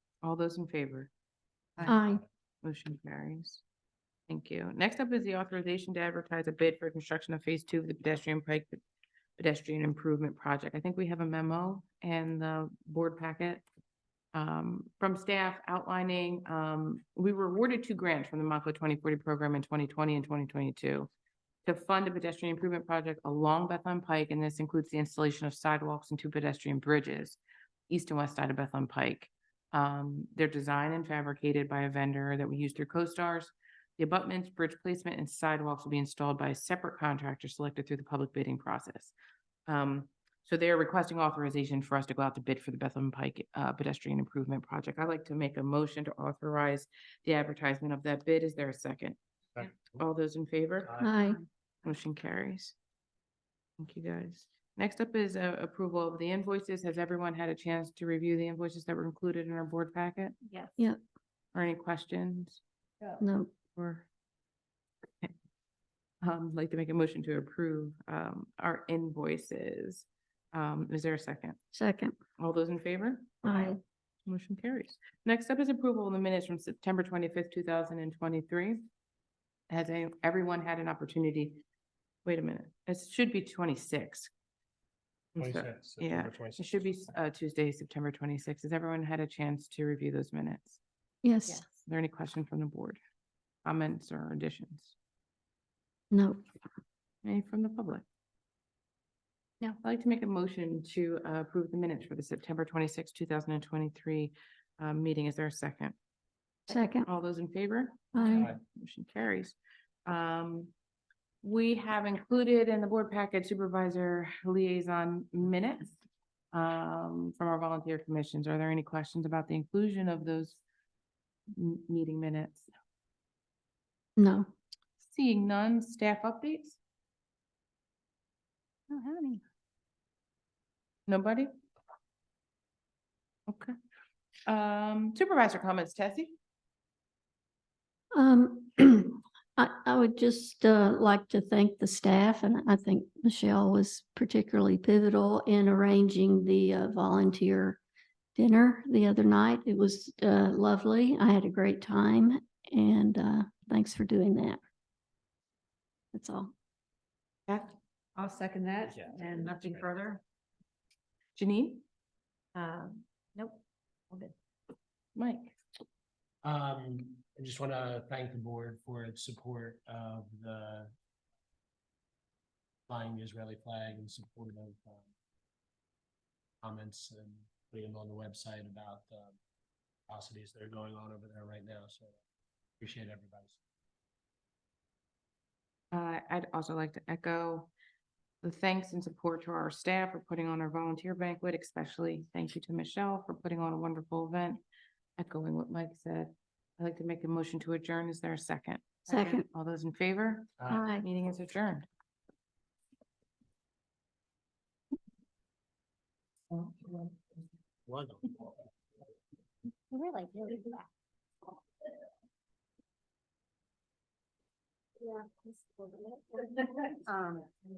All those in favor? Aye. Motion carries. Thank you. Next up is the authorization to advertise a bid for construction of phase two of the pedestrian pike pedestrian improvement project. I think we have a memo in the board packet um, from staff outlining, um, we were awarded two grants from the Monco twenty forty program in twenty twenty and twenty twenty-two to fund a pedestrian improvement project along Bethlehem Pike, and this includes the installation of sidewalks and two pedestrian bridges east and west side of Bethlehem Pike. Um, they're designed and fabricated by a vendor that we use through CoStars. The abutments, bridge placement, and sidewalks will be installed by a separate contractor selected through the public bidding process. Um, so they're requesting authorization for us to go out to bid for the Bethlehem Pike uh, pedestrian improvement project. I'd like to make a motion to authorize the advertisement of that bid. Is there a second? Second. All those in favor? Uh, Aye. Motion carries. Thank you, guys. Next up is uh, approval of the invoices. Has everyone had a chance to review the invoices that were included in our board packet? Yes. Yep. Or any questions No. or? Okay. Um, I'd like to make a motion to approve um, our invoices. Um, Is there a second? Second. All those in favor? Aye. Motion carries. Next up is approval of the minutes from September twenty-fifth, two thousand and twenty-three. Has any- everyone had an opportunity? Wait a minute, it should be twenty-six. Twenty-six. yeah, September It 26th. should be uh, Tuesday, September twenty-sixth. Has everyone had a chance to review those minutes? Yes. Are there any questions from the board? Comments or additions? No. Any from the public? No. I'd like to make a motion to uh, approve the minutes for the September twenty-sixth, two thousand and twenty-three uh, meeting. Is there a second? Second. All those in favor? Aye. Aye. Motion carries. Um, we have included in the board packet supervisor liaison minutes um, from our volunteer commissions. Are there any questions about the inclusion of those m- meeting minutes? No. Seeing none, staff updates? Don't have any. Nobody? Okay. Um, supervisor comments, Tessie? Um, I, I would just, uh, like to thank the staff and I think Michelle was particularly pivotal in arranging the uh, volunteer dinner the other night. It was, uh, lovely. I had a great time and, uh, thanks for doing that. That's all. Beth? I'll second that Yeah. and nothing further. Janine? Um, nope. All good. Mike? Um, I just want to thank the board for its support of the flying the Israeli flag and support of um, comments and putting them on the website about the atrocities that are going on over there right now. So appreciate everybody's. Uh, I'd also like to echo the thanks and support to our staff for putting on our volunteer banquet, especially thank you to Michelle for putting on a wonderful event. Echoing what Mike said, I'd like to make a motion to adjourn. Is there a second? Second. All those in favor? Uh, Aye. Meeting is adjourned. Wonderful. We're like really black. Yeah. Um.